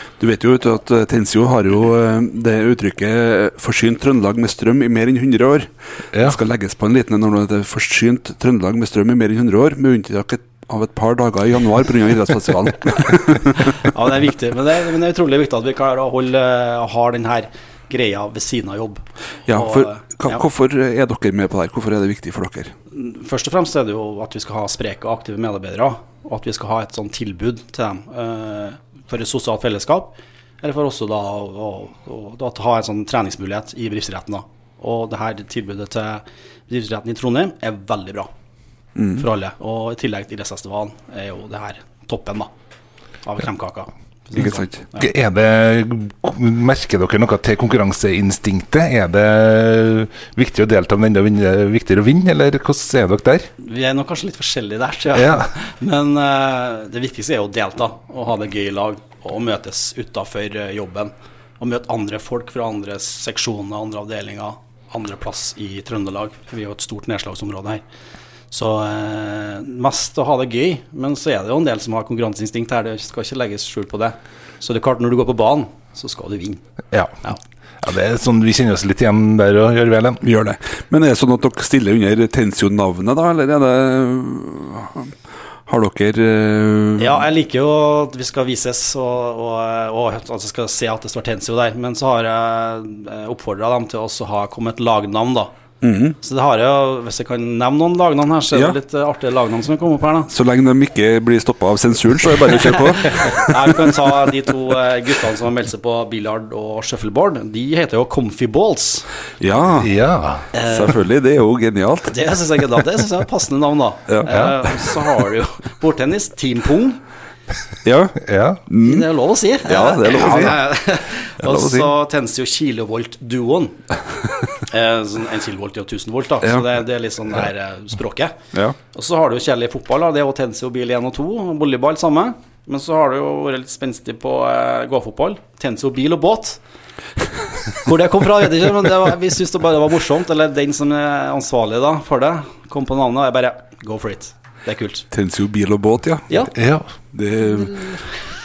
Du vet jo at eh, Tensio har jo eh, det uttrykket eh, 'forsynt Trøndelag med strøm i mer enn 100 år'. Ja. Det skal legges på en liten en når det er 'forsynt Trøndelag med strøm i mer enn 100 år', med unntak et- av et par dager i januar pga. idrettsfestivalen. Ja, det er viktig. Men det er, men det er utrolig viktig at vi klarer å holde ha den her greia ved siden av jobb. Ja, Og, for hva, ja. Hvorfor er dere med på det? Hvorfor er det viktig for dere? Først og fremst er det jo at vi skal ha spreke og aktive medarbeidere, og at vi skal ha et sånt tilbud til dem eh, for et sosialt fellesskap. Eller for også da å, å, å, ha en sånn treningsmulighet i bedriftsretten. da. Og det her tilbudet til bedriftsretten i Trondheim er veldig bra for alle. Og i tillegg til idrettsfestivalen er jo det her toppen da, av kremkaka. Ikke sant? Er det, merker dere noe til konkurranseinstinktet? Er det viktig å delta, men enda viktigere å vinne, eller hvordan er dere der? Vi er nok kanskje litt forskjellige der, tror jeg. Ja. Men uh, det viktigste er jo å delta og ha det gøy i lag og møtes utafor jobben. Og møte andre folk fra andre seksjoner, andre avdelinger, andre plass i Trøndelag. Vi er jo et stort nedslagsområde her. Så eh, mest å ha det gøy, men så er det jo en del som har konkurranseinstinkt her. Det skal ikke legges skjul på det. Så det er klart, når du går på banen, så skal du vinne. Ja. Ja. ja det er sånn, Vi kjenner oss litt igjen der og gjør vel. Vi gjør det. Men er det sånn at dere stiller under Tensio-navnet, da, eller er det Har dere uh... Ja, jeg liker jo at vi skal vises og, og, og altså skal se at det står Tensio der. Men så har jeg oppfordra dem til også å ha kommet lagnavn, da. Så det har jeg, hvis jeg kan nevne noen lagnavn her, så er det Ja. litt eh, artige lagnavn som er kommet opp her. da Så lenge de ikke blir stoppa av sensuren, så er det bare å kjøre på. Nei, Vi kan ta de to eh, guttene som har meldt seg på billard og shuffleboard. De heter jo Comfy Balls. Ja, Ja. selvfølgelig. Det er jo genialt. Det syns jeg, jeg er passende navn, da. Ja. Eh, så har du jo bordtennis, Team Pung. Ja, ja. Det er lov å si. Ja, det er lov å si. Ja, er lov Og å si. så tennes jo kilovolt-duoen. Eh, sånn en kilovolt til 1000 volt, da. Ja. Så det, det er litt sånn det her eh, språket. Ja. Og så har du jo kjedelig fotball, da. Det er jo Tensio bil 1 og 2. og Volleyball samme. Men så har du jo vært litt spenstig på eh, gåfotball. Tensio bil og båt. Hvor det kom fra, vet jeg ikke, men det var, vi syntes det bare var morsomt. Eller den som er ansvarlig da for det, kom på navnet, og jeg bare Go for it. Det er kult. Tensio bil og båt, ja. Ja. ja. Det,